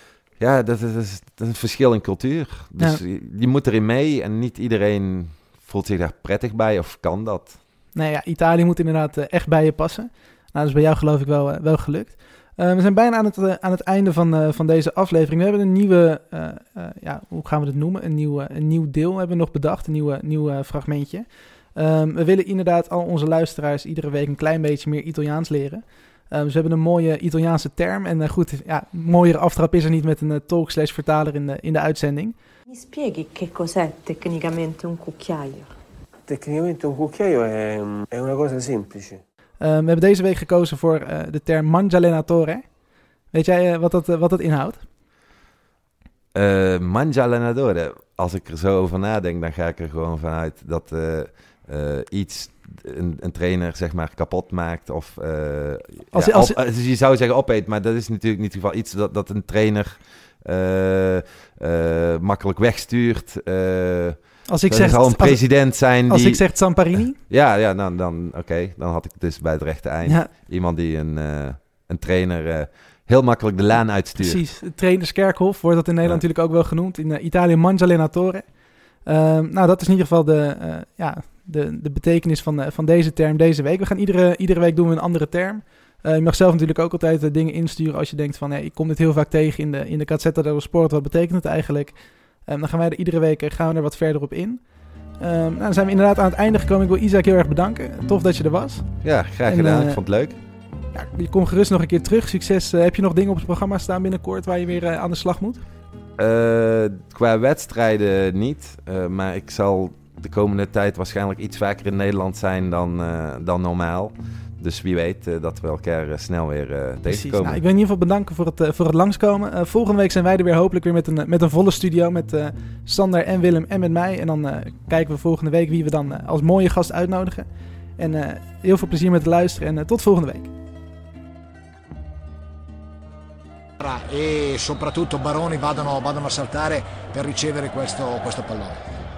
Ja, dat is, dat is, een verschil in cultuur. Dus Ja. je, je moet erin mee en niet iedereen voelt zich daar prettig bij of kan dat. Nee, ja, Italië moet inderdaad eh, echt bij je passen. Nou, dat is bij jou geloof ik wel, eh, wel gelukt. Eh, we zijn bijna aan het, eh, aan het einde van, eh, van deze aflevering. We hebben een nieuwe, eh, eh, ja, hoe gaan we het noemen? Een nieuw, een nieuw deel hebben we nog bedacht, een nieuwe, nieuw eh, fragmentje. Ehm, we willen inderdaad al onze luisteraars iedere week een klein beetje meer Italiaans leren. Ehm, dus we hebben een mooie Italiaanse term. En eh, goed, ja, mooiere aftrap is er niet met een eh, talk slash vertaler in de, in de uitzending. Mi spieghi che cos'è tecnicamente un cucchiaio? Tecnicamente un cucchiaio è, è una cosa semplice. Ehm, we hebben deze week gekozen voor eh, de term mangialenatore. Weet jij eh, wat, dat, eh, wat dat inhoudt? Allenatore. Als ik er zo over nadenk, dan ga ik er gewoon vanuit dat iets een, een trainer zeg maar kapot maakt of Als- ja, als- op- je zou zeggen opeet, maar dat is natuurlijk niet het geval. Iets dat, dat een trainer makkelijk wegstuurt. Eh Als ik zeg- zal een als- president zijn als die... ik zeg Zamparini? Ja, ja dan, dan oké. Dan had ik het dus bij het rechte eind. Ja. Iemand die een, eh, een trainer eh, heel makkelijk de laan uitstuurt. Precies, trainerskerkhof wordt dat in Nederland natuurlijk ook wel genoemd. In uh, Italië mangialenatore. Ehm nou, dat is in ieder geval de, eh, ja, de, de betekenis van, eh, van deze term deze week. We gaan iedere, iedere week doen we een andere term. Eh, je mag zelf natuurlijk ook altijd eh, dingen insturen als je denkt van... Hey, ik kom dit heel vaak tegen in de, in de dello Sport. Wat betekent het eigenlijk? Ehm, dan gaan wij er iedere week eh, gaan we er wat verder op in. Ehm, nou, dan zijn we inderdaad aan het einde gekomen. Ik wil Isaac heel erg bedanken. Tof dat je er was. Ja, graag En, gedaan. eh, ik vond het leuk. ja, je komt gerust nog een keer terug. Succes. Eh, heb je nog dingen op het programma staan binnenkort waar je weer aan de slag moet? Qua wedstrijden niet. maar ik zal de komende tijd waarschijnlijk iets vaker in Nederland zijn dan, dan normaal. Dus wie weet eh, dat we elkaar eh, snel weer eh Precies. tegenkomen. Nou, ik wil in ieder geval bedanken voor het, voor het langskomen. Volgende week zijn wij er weer hopelijk weer met een, met een volle studio. Met eh, Sander en Willem en met mij. En dan eh, kijken we volgende week wie we dan als mooie gast uitnodigen. En eh, heel veel plezier met het luisteren. En tot volgende week. e soprattutto Baroni vadano, vadano a saltare per ricevere questo, questo pallone.